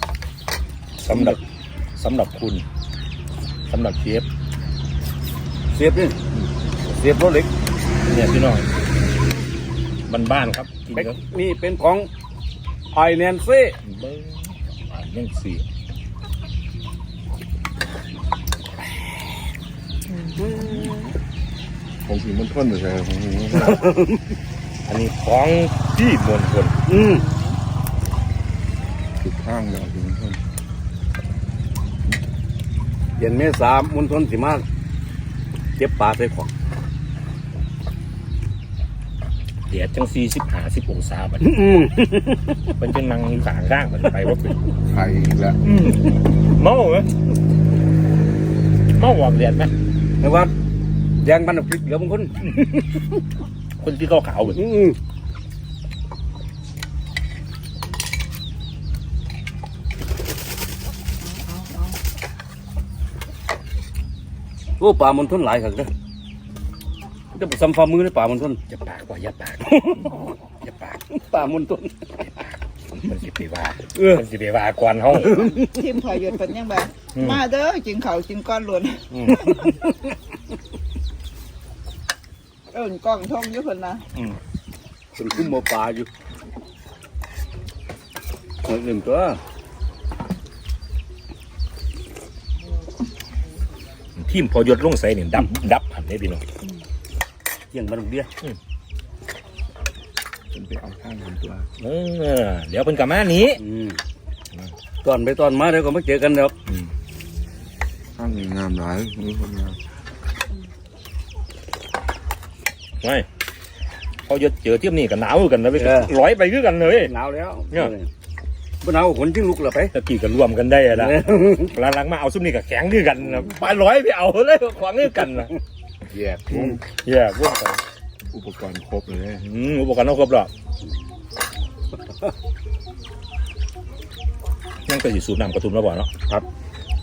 สำหรับสำหรับคุณสำหรับเชฟเสียบนี่เสียบรถเล็กเนี่ยพี่น้อง บ้านๆครับกินเล็กก็นี่เป็นของไอแนนซี่เบิ้งอ่านยังสี่ของผีมันทนอยู่ใช่ของผีมันทนอันนี้ของที่มวลชนอืมติดข้างแล้วผีมันทนเย็นเมษามุนทนสิมาเก็บปลาใส่ของ เดี๋ยวจังสี่สิบห้าสิบองศาบัดอืมมันจะนั่งอยู่ข้างร่างมันไปว่าเป็นไข่อีกแล้วเมาไหมเมาหวานเดียดไหมแต่ว่าแดงมันเอาพริกเหลือบางคนคนที่เขาขาวๆเหมือนอืมโอ้ปลามันทนหลายครับเด้อ จะไปซ้ำฝ่ามือเลยปลามันทนอย่าปากว่าอย่าปากอย่าปากปลามันทนมันสิไปว่าเออมันสิไปว่าก่อนเฮาทีมพอยศเป็นยังไงอืมมาเด้อกินข้าวกินก้อนหลวนอืมเอิ้นกล้องท่องอยู่เพิ่นนะเป็นคุ้มบ่ปลาอยู่เอาหนึ่งตัวทีมพอยศลงใส่เนี่ยดับดับหันได้พี่น้องเที่ยงมันเดียวเป็นไปเอาข้างของตัวเออเดี๋ยวเพิ่นกลับมานี้อืมตอนไปตอนมาเดี๋ยวก็มาเจอกันดอกข้างนี้งามหลายนี่คนงามไม่พอยศเจอเทียมนี่ก็หนาวคือกันนะไปร้อยไปคือกันเลยหนาวแล้วเนี่ยบ่หนาวขนจึงลุกละไปตะกี้ก็รวมกันได้อะนะหลังๆมาเอาซุ่มนี่กับแข็งคือกันนะปลาร้อยไปเอาเลยขวางคือกันนะ แยกถุงแย่พวกกันอุปกรณ์ครบเลย อืมอุปกรณ์ต้องครบหรอกนั่นก็สิสูบน้ำกระตุ้มแล้วบ่เนาะครับ